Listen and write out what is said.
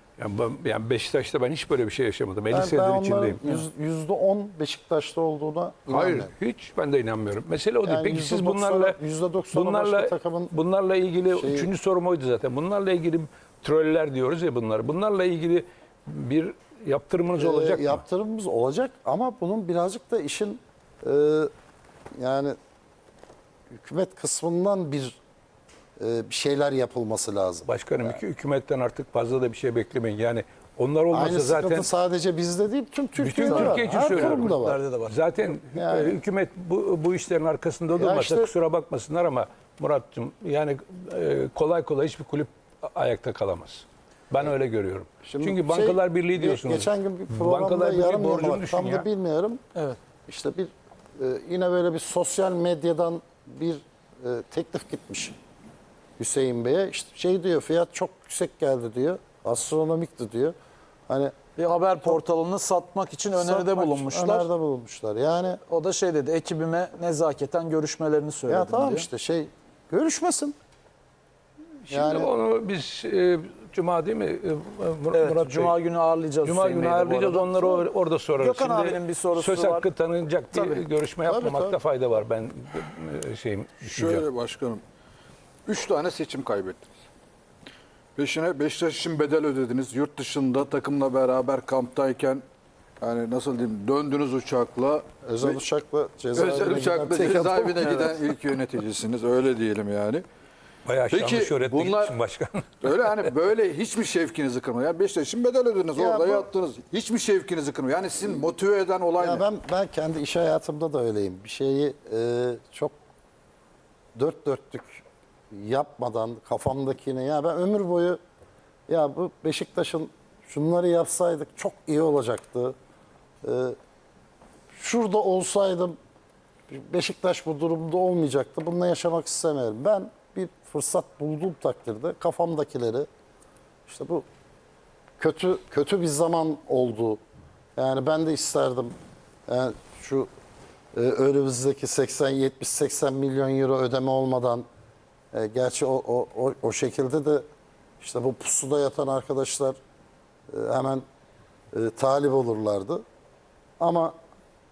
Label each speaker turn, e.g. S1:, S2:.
S1: Yani, ben, yani Beşiktaş'ta ben hiç böyle bir şey yaşamadım. 50
S2: Ben,
S1: senedir içindeyim.
S2: yüz- yüzde on Beşiktaş'ta olduğuna
S1: Hayır, hiç ben de inanmıyorum. Mesele o değil.
S2: Yani
S1: Peki siz
S2: %90'a
S1: bunlarla
S2: %90'a
S1: bunlarla bunlarla ilgili
S2: şeyi-
S1: üçüncü sorum oydu zaten. Bunlarla ilgili troller diyoruz ya bunlar. Bunlarla ilgili bir yaptırımınız
S2: Ee,
S1: olacak mı?
S2: Yaptırımımız olacak ama bunun birazcık da işin e, yani hükümet kısmından bir bir şeyler yapılması lazım.
S1: Başkanım hükü- hükümetten artık fazla da bir şey beklemeyin. Yani onlar olmasa
S2: Aynı
S1: zaten
S2: sadece bizde değil, tüm Türkiye'de
S1: bütün
S2: var.
S1: Türkiye için söylüyorum.
S2: kurumda var.
S3: Kulüplerde de var.
S1: zaten
S2: Yani-
S1: e, hükümet bu, bu işlerin arkasında durmasa
S2: işte-
S1: kusura bakmasınlar ama Murat'cığım yani e, kolay kolay hiçbir kulüp ayakta kalamaz. Ben öyle görüyorum.
S2: Şimdi
S1: Çünkü
S2: şey,
S1: Bankalar Birliği
S2: ge-
S1: diyorsunuz.
S2: Geçen gün bir programda
S1: Bankalar Birliği
S2: yarım
S1: borcunu düşün
S2: tam
S1: ya.
S2: da bilmiyorum.
S3: Evet.
S2: İşte bir e, yine böyle bir sosyal medyadan bir e, teklif gitmiş Hüseyin Bey'e. İşte şey diyor fiyat çok yüksek geldi diyor. Astronomikti diyor. Hani
S3: Bir haber portalını satmak için öneride
S2: satmak için
S3: bulunmuşlar.
S2: Öneride bulunmuşlar. Yani
S3: O da şey dedi, ekibime nezaketen görüşmelerini söyledim
S2: ya tamam
S3: diyor.
S2: işte şey görüşmesin.
S1: Şimdi
S2: Yani-
S1: onu biz e, Cuma değil mi? E, Mur-
S3: Evet,
S1: Murat Bey?
S3: Cuma günü ağırlayacağız
S1: Cuma
S3: Hüseyin
S1: günü ağırlayacağız onları or- orada sorarız.
S3: Gökhan
S1: Şimdi
S3: abinin bir sorusu
S1: söz
S3: var.
S1: hakkı tanınacak bir
S3: Tabii.
S1: görüşme yapmamakta
S2: tabii.
S1: fayda var ben e, şeyim.
S4: Şöyle başkanım. Üç tane seçim kaybettiniz. Peşine Beşiktaş için bedel ödediniz. Yurt dışında takımla beraber kamptayken yani nasıl diyeyim döndünüz uçakla.
S2: Özel
S4: Ve-
S2: uçakla cezaevine
S4: özel
S2: giden
S4: uçakla
S2: adam.
S4: cezaevine giden ilk yöneticisiniz. Öyle diyelim yani.
S1: Bayağı
S4: Peki,
S1: şanlı şöhretli
S4: bunlar-
S1: başkan.
S4: Öyle hani böyle hiç mi şevkinizi kırmıyor? Yani Beşiktaş için bedel ödediniz.
S2: Ya
S4: orada
S2: bu-
S4: yattınız. Hiç mi şevkinizi kırmıyor? Yani sizin motive eden olay
S2: Ya
S4: ne?
S2: ben ben kendi iş hayatımda da öyleyim. Bir şeyi e, çok dört dörtlük yapmadan kafamdakini ya ben ömür boyu ya bu Beşiktaş'ın şunları yapsaydık çok iyi olacaktı. E, şurada olsaydım Beşiktaş bu durumda olmayacaktı. Bununla yaşamak istemiyorum. Ben bir fırsat bulduğum takdirde kafamdakileri işte bu kötü kötü bir zaman oldu. Yani ben de isterdim. Yani şu e, önümüzdeki 80 70 80 milyon euro ödeme olmadan e, gerçi o, o o o şekilde de işte bu pusuda yatan arkadaşlar e, hemen e, talip olurlardı. Ama